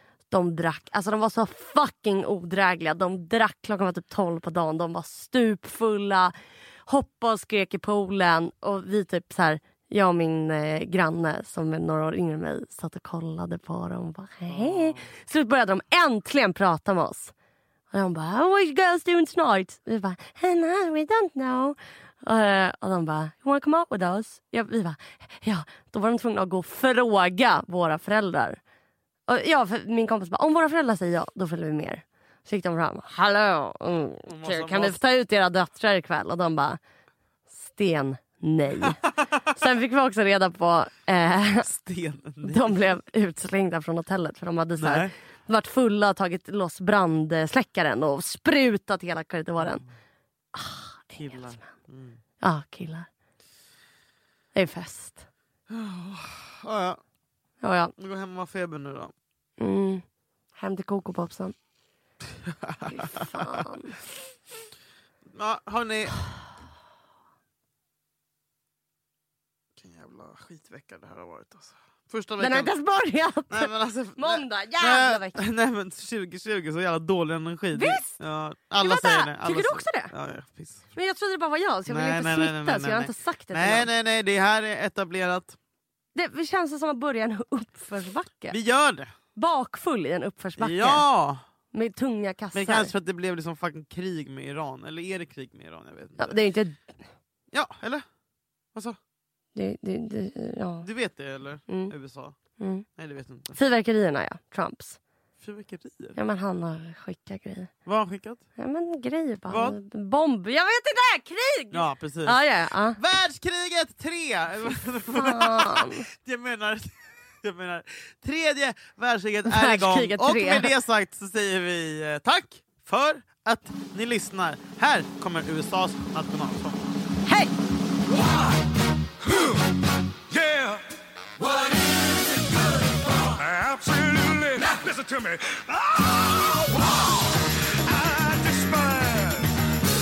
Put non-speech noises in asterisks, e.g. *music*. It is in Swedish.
De drack, alltså de var så fucking odrägliga. De drack klockan var typ 12 på dagen. De var stupfulla, hoppade och skrek i poolen. Och vi typ så här, jag och min eh, granne som är några år yngre än mig satt och kollade på dem. Och bara, hej. Så började de äntligen prata med oss. Och de bara, "Oh, what you guys doing tonight? Vi bara, "Eh, no, we don't know. Eh, och de bara, you wanna come out with us? Ja, vi bara, ja. Då var de tvungna att gå och fråga våra föräldrar. Och ja, för min kompis bara, om våra föräldrar säger ja, då följer vi med er. Så gick de fram, hallå, mm, Måste- kan ni måste- ta ut era döttrar ikväll? Och de bara, sten nej. Sen fick vi också reda på, eh, Sten. de blev utslängda från hotellet för de hade så här, Nej. varit fulla, tagit loss brandsläckaren och sprutat hela korridoren. Killar. Ja, killar. Det är fest. Ja, ja. Ja, ja. Vi går hem och har feber nu då. Mm. Hem till kokopopsen. Fy fan. Ja, hörni. Vilken jävla skitvecka det här har varit alltså. Första Den veckan... har inte ens börjat! Nej, men alltså, Måndag, jävla nej, vecka! nej, nej men 2020, så jävla dålig energi. Visst! Ja, alla vänta, säger det. Alla tycker du säger- också det? Ja, ja, visst. Men jag trodde det bara var jag så jag ville Nej, inte nej, nej, smitta nej, så jag har nej, inte sagt det till Nej, någon. nej, nej, det här är etablerat. Det känns som att börja en uppförsbacke. Vi gör det! Bakfull i en uppförsbacke Ja! med tunga kassar. Men kanske för att det blev liksom fucking krig med Iran. Eller är det krig med Iran? Jag vet ja, inte. det är inte... Ja, eller? Vad sa? Det, det, det, ja. Du vet det eller? Mm. USA? Mm. Nej, det vet du inte. Fyrverkerierna ja, Trumps. Fyrverkerier? Ja men han har skickat grejer. Vad har han skickat? Ja men grejer bara. Vad? Bomb. Jag vet inte! Krig! Ja, precis. Ja, ja, *laughs* ja. Världskriget 3! Fan. jag menar... *laughs* Jag menar, tredje världskriget är igång. Världskriget Och tre. med det sagt så säger vi eh, tack för att ni lyssnar. Här kommer USAs nationalsång. Hej! Yeah. What is it good for? Absolutely. Listen to me. Oh, war. I despise.